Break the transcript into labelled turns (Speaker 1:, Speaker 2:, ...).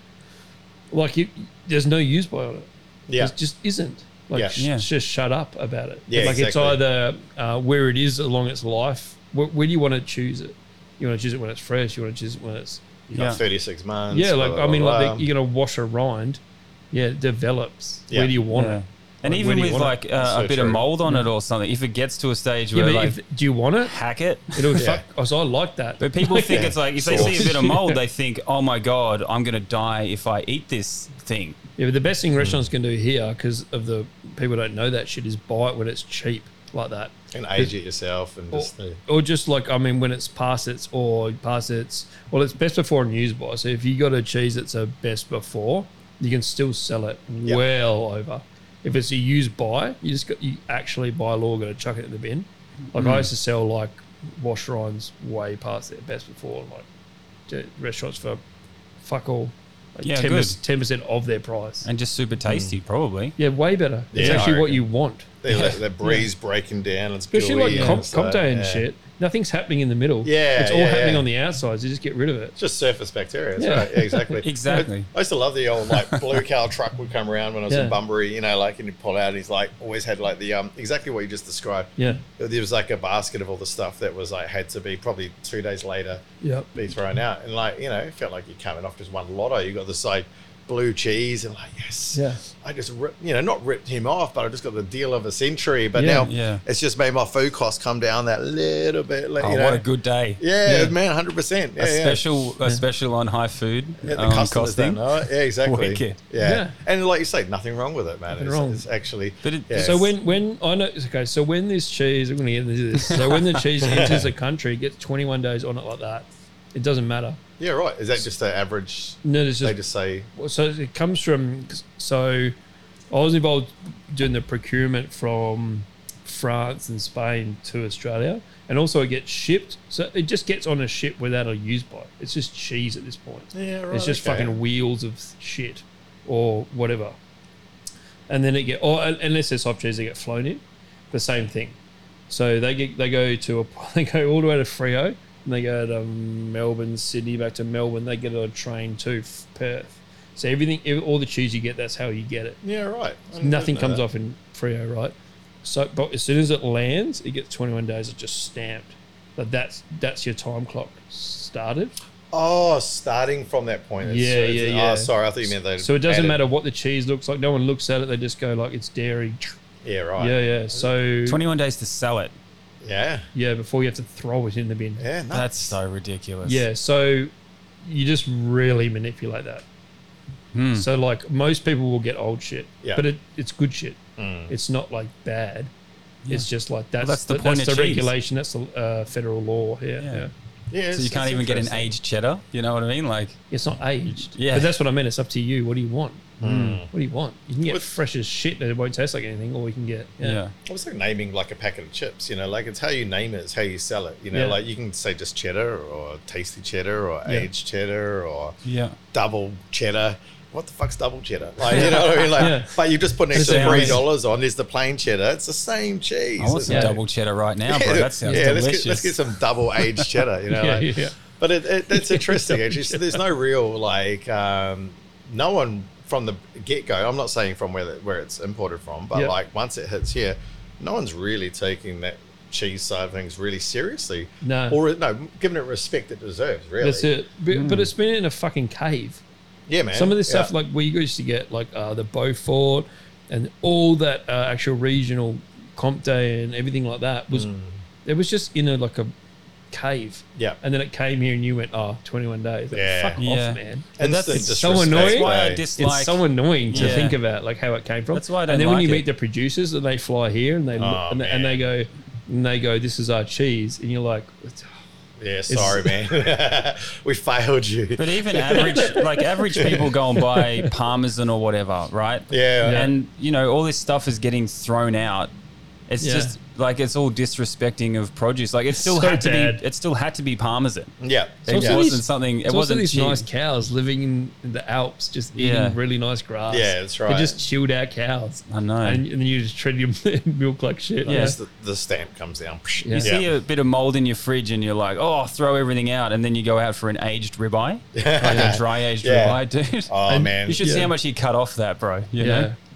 Speaker 1: like you, there's no use by on it.
Speaker 2: Yeah.
Speaker 1: It just isn't. Like,
Speaker 2: Yeah.
Speaker 1: sh-
Speaker 3: Yeah.
Speaker 1: just shut up about it.
Speaker 2: Yeah,
Speaker 1: like it's
Speaker 2: exactly.
Speaker 1: either uh, where it is along its life. Wh- where do you want to choose it? You want to choose it when it's fresh. You want to choose it when it's
Speaker 2: You got
Speaker 3: Yeah.
Speaker 2: 36 months.
Speaker 1: yeah.
Speaker 2: blah,
Speaker 1: Like
Speaker 2: blah,
Speaker 1: I mean,
Speaker 2: blah,
Speaker 1: like
Speaker 2: blah.
Speaker 1: the, you're gonna wash a rind. Yeah, it develops.
Speaker 2: Yeah.
Speaker 1: Where do you want
Speaker 3: Yeah.
Speaker 1: it?
Speaker 3: And
Speaker 1: Like, where
Speaker 3: even
Speaker 1: do you
Speaker 3: with
Speaker 1: want it?
Speaker 3: like uh,
Speaker 2: So
Speaker 3: a bit
Speaker 2: true.
Speaker 3: of mold on it or something, if it gets to a stage
Speaker 1: Yeah,
Speaker 3: where
Speaker 1: but
Speaker 3: like
Speaker 1: if, do you want it?
Speaker 3: hack it.
Speaker 1: It'll
Speaker 2: Yeah.
Speaker 1: fuck. I, so I like that.
Speaker 3: But people think
Speaker 2: Yeah.
Speaker 3: it's like if they
Speaker 2: Sauce.
Speaker 3: see a bit of mold, they think, "Oh my god, I'm gonna die if I eat this thing."
Speaker 1: Yeah, but the best thing restaurants can do here, because of the people don't know that shit, is buy it when it's cheap like that,
Speaker 2: and age it yourself and
Speaker 1: or,
Speaker 2: just uh,
Speaker 1: or just like I mean, when it's past its or past its well, it's best before and used by. So if you got a cheese that's a best before, you can still sell it
Speaker 2: Yeah.
Speaker 1: well over. If it's a used buy, you just got you actually by law got to chuck it in the bin. Like
Speaker 2: Mm.
Speaker 1: I used to sell like wash rinds way past their best before, like to restaurants for fuck all, like
Speaker 3: Yeah, good.
Speaker 1: 10 percent of their price.
Speaker 3: And just
Speaker 2: Hmm.
Speaker 3: super tasty, probably.
Speaker 1: Yeah, way better. It's
Speaker 2: Yeah, I
Speaker 1: actually what
Speaker 2: reckon.
Speaker 1: you want.
Speaker 2: they let the breeze breaking down. It's
Speaker 1: Especially
Speaker 2: gooey
Speaker 1: like
Speaker 2: and
Speaker 1: comp,
Speaker 2: it's
Speaker 1: comp day and
Speaker 2: yeah.
Speaker 1: shit. Nothing's happening in the middle.
Speaker 2: Yeah,
Speaker 1: It's all
Speaker 2: yeah,
Speaker 1: happening
Speaker 2: yeah.
Speaker 1: on the outsides. You just get rid of it.
Speaker 2: It's just surface bacteria. That's
Speaker 1: Yeah.
Speaker 2: right. Yeah, exactly.
Speaker 3: Exactly.
Speaker 2: I, I used to love the old like blue cow truck would come around when I was
Speaker 1: Yeah.
Speaker 2: in Bunbury, you know, like and you pull out. He's like always had like the um exactly what you just described.
Speaker 1: Yeah.
Speaker 2: There was like a basket of all the stuff that was like had to be probably two days later
Speaker 1: Yep.
Speaker 2: be thrown out, and like you know, it felt like you're coming off just one lotto. You got this like blue cheese, and like yes,
Speaker 1: Yeah.
Speaker 2: I just rip, you know not ripped him off, but I just got the deal of a century. But
Speaker 1: Yeah.
Speaker 2: now
Speaker 3: Yeah.
Speaker 2: it's just made my food costs come down that little bit. Like,
Speaker 3: Oh,
Speaker 2: you know,
Speaker 3: what a good day!
Speaker 2: yeah,
Speaker 1: Yeah.
Speaker 2: man, hundred percent. Yeah,
Speaker 3: a
Speaker 2: yeah.
Speaker 3: special, a special on high food.
Speaker 2: Yeah, the
Speaker 3: um,
Speaker 2: customers
Speaker 3: costing.
Speaker 2: don't know it. Yeah, exactly.
Speaker 3: Wicked.
Speaker 2: Yeah.
Speaker 1: Yeah.
Speaker 2: and like you say, nothing wrong with it, man.
Speaker 1: Nothing
Speaker 2: It's,
Speaker 1: wrong.
Speaker 2: it's actually.
Speaker 3: But it-
Speaker 2: yeah.
Speaker 1: So when when I know okay, so when this cheese, I'm going to get into this. So when the cheese enters the country, it gets 21 days on it like that. It doesn't matter.
Speaker 2: yeah, right. Is that just the average?
Speaker 1: No, it's
Speaker 2: They
Speaker 1: just
Speaker 2: just say
Speaker 1: Well, so it comes from so I was involved doing the procurement from France and Spain to Australia, and also it gets shipped. So it just gets on a ship without a use by. It's just cheese at this point.
Speaker 2: Yeah, right,
Speaker 1: It's just
Speaker 2: okay.
Speaker 1: fucking wheels of shit or whatever. And then it get or un- unless they're soft cheese, they get flown in. The same thing. So they get they go to a they go all the way to Frio and they go to Melbourne, Sydney, back to Melbourne. They get on a train to F- Perth. So everything, ev- all the cheese you get, that's how you get it.
Speaker 2: yeah, right. I didn't
Speaker 1: Nothing
Speaker 2: know
Speaker 1: comes
Speaker 2: that.
Speaker 1: off in Frio, right? So, but as soon as it lands, it gets 21 days of just stamped. But that's that's your time clock started.
Speaker 2: Oh, starting from that point. It's-
Speaker 1: Yeah,
Speaker 2: it's-
Speaker 1: yeah, yeah.
Speaker 2: Oh, sorry, I thought you meant they.
Speaker 1: So it doesn't
Speaker 2: added-
Speaker 1: matter what the cheese looks like. No one looks at it. They just go like it's dairy.
Speaker 2: Yeah, right.
Speaker 1: Yeah,
Speaker 2: Yeah,
Speaker 1: yeah. So
Speaker 3: Twenty-one days to sell it.
Speaker 2: yeah,
Speaker 1: yeah, before you have to throw it in the bin.
Speaker 2: yeah. no.
Speaker 3: That's so ridiculous.
Speaker 1: Yeah, so you just really manipulate that.
Speaker 3: Hmm.
Speaker 1: So like most people will get old shit,
Speaker 2: Yeah.
Speaker 1: but it, it's good shit. It's not like bad. It's just like that's
Speaker 3: Hmm. that's the
Speaker 1: the,
Speaker 3: point
Speaker 1: that's the
Speaker 3: of cheese.
Speaker 1: regulation. That's the uh, federal law. Yeah, yeah.
Speaker 3: Yeah.
Speaker 2: yeah
Speaker 3: So you can't even get an aged cheddar. You know what I mean? Like,
Speaker 1: It's not aged.
Speaker 3: Yeah. Hmm.
Speaker 1: but that's what I mean. It's up to you. What do you want? What do you want? You can get
Speaker 2: With-
Speaker 1: fresh as shit and it won't taste like anything, or you can get
Speaker 3: yeah.
Speaker 2: I was like naming like a packet of chips. You know, like it's how you name it, it's how you sell it. You
Speaker 1: Yeah.
Speaker 2: know, like you can say just cheddar or tasty cheddar or
Speaker 1: Yeah.
Speaker 2: aged cheddar or
Speaker 3: Yeah.
Speaker 2: double cheddar. What the fuck's double cheddar? Like, you know what I mean? Like,
Speaker 1: Yeah.
Speaker 2: but you just put an
Speaker 3: It's
Speaker 2: extra
Speaker 3: the
Speaker 2: three
Speaker 3: same.
Speaker 2: dollars on. There's the plain cheddar. It's the same cheese.
Speaker 3: I want
Speaker 2: isn't
Speaker 3: some
Speaker 2: it?
Speaker 3: double cheddar right now,
Speaker 1: Oh,
Speaker 3: bro. That sounds
Speaker 2: yeah, let's
Speaker 3: delicious.
Speaker 2: get, let's get some double aged cheddar. You know,
Speaker 1: Yeah,
Speaker 2: like-
Speaker 1: yeah.
Speaker 2: but it, it, that's interesting. Actually, so there's no real like um, no one from the get go. I'm not saying from where the, where it's imported from, but
Speaker 1: Yeah.
Speaker 2: like once it hits here, no one's really taking that cheese side of things really seriously.
Speaker 1: No.
Speaker 2: or no, giving it respect it deserves. Really,
Speaker 1: That's it. But, but it's been in a fucking cave.
Speaker 2: Yeah, man.
Speaker 1: Some of this
Speaker 2: Yeah.
Speaker 1: stuff, like we used to get, like uh, the Beaufort and all that uh, actual regional comp day and everything like that, was it was just in a like a cave.
Speaker 2: Mm. Yeah.
Speaker 1: And then it came here, and you went, "Oh, 21 days." Like,
Speaker 2: Yeah.
Speaker 1: Fuck
Speaker 3: Yeah.
Speaker 1: off, man.
Speaker 2: And
Speaker 3: that's-
Speaker 2: that's
Speaker 1: it's so annoying.
Speaker 3: Why I
Speaker 2: eh?
Speaker 1: It's
Speaker 3: dislike.
Speaker 1: so annoying to
Speaker 3: Yeah.
Speaker 1: think about, like how it came from.
Speaker 3: That's why I don't
Speaker 1: And then when
Speaker 3: like
Speaker 1: you
Speaker 3: it.
Speaker 1: meet the producers, and they fly here, and they
Speaker 2: Oh,
Speaker 1: and, they, and
Speaker 2: man.
Speaker 1: they go, and they go, "This is our cheese," and you're like, "It's-
Speaker 2: Yeah,
Speaker 1: It's-
Speaker 2: sorry, man. we failed you.
Speaker 3: But even average, like average people go and buy parmesan or whatever, right?
Speaker 2: Yeah. Yeah.
Speaker 3: And you know, all this stuff is getting thrown out. It's
Speaker 1: Yeah.
Speaker 3: just like it's all disrespecting of produce. Like it still
Speaker 1: So
Speaker 3: had to
Speaker 1: bad.
Speaker 3: be. It still had to be parmesan.
Speaker 2: Yeah.
Speaker 3: It
Speaker 1: also
Speaker 3: wasn't
Speaker 1: these-
Speaker 3: something. It
Speaker 1: It's also
Speaker 3: wasn't
Speaker 1: these
Speaker 3: cheap.
Speaker 1: nice cows living in in the Alps, just
Speaker 3: Yeah.
Speaker 1: eating really nice grass.
Speaker 2: Yeah, that's right.
Speaker 1: They're just chilled out cows.
Speaker 3: I know.
Speaker 1: And, and then you just treat your milk like shit.
Speaker 3: Yeah.
Speaker 2: Just the, the stamp comes down.
Speaker 1: Yeah.
Speaker 3: You
Speaker 1: Yeah.
Speaker 3: see a bit of mold in your fridge and you're like, oh, throw everything out. And then you go out for an aged ribeye, like a dry aged
Speaker 2: Yeah.
Speaker 3: ribeye, dude.
Speaker 2: Oh
Speaker 1: And
Speaker 2: man,
Speaker 3: you should see
Speaker 1: yeah.
Speaker 3: how much he cut off that, bro. You
Speaker 1: Yeah.
Speaker 3: know?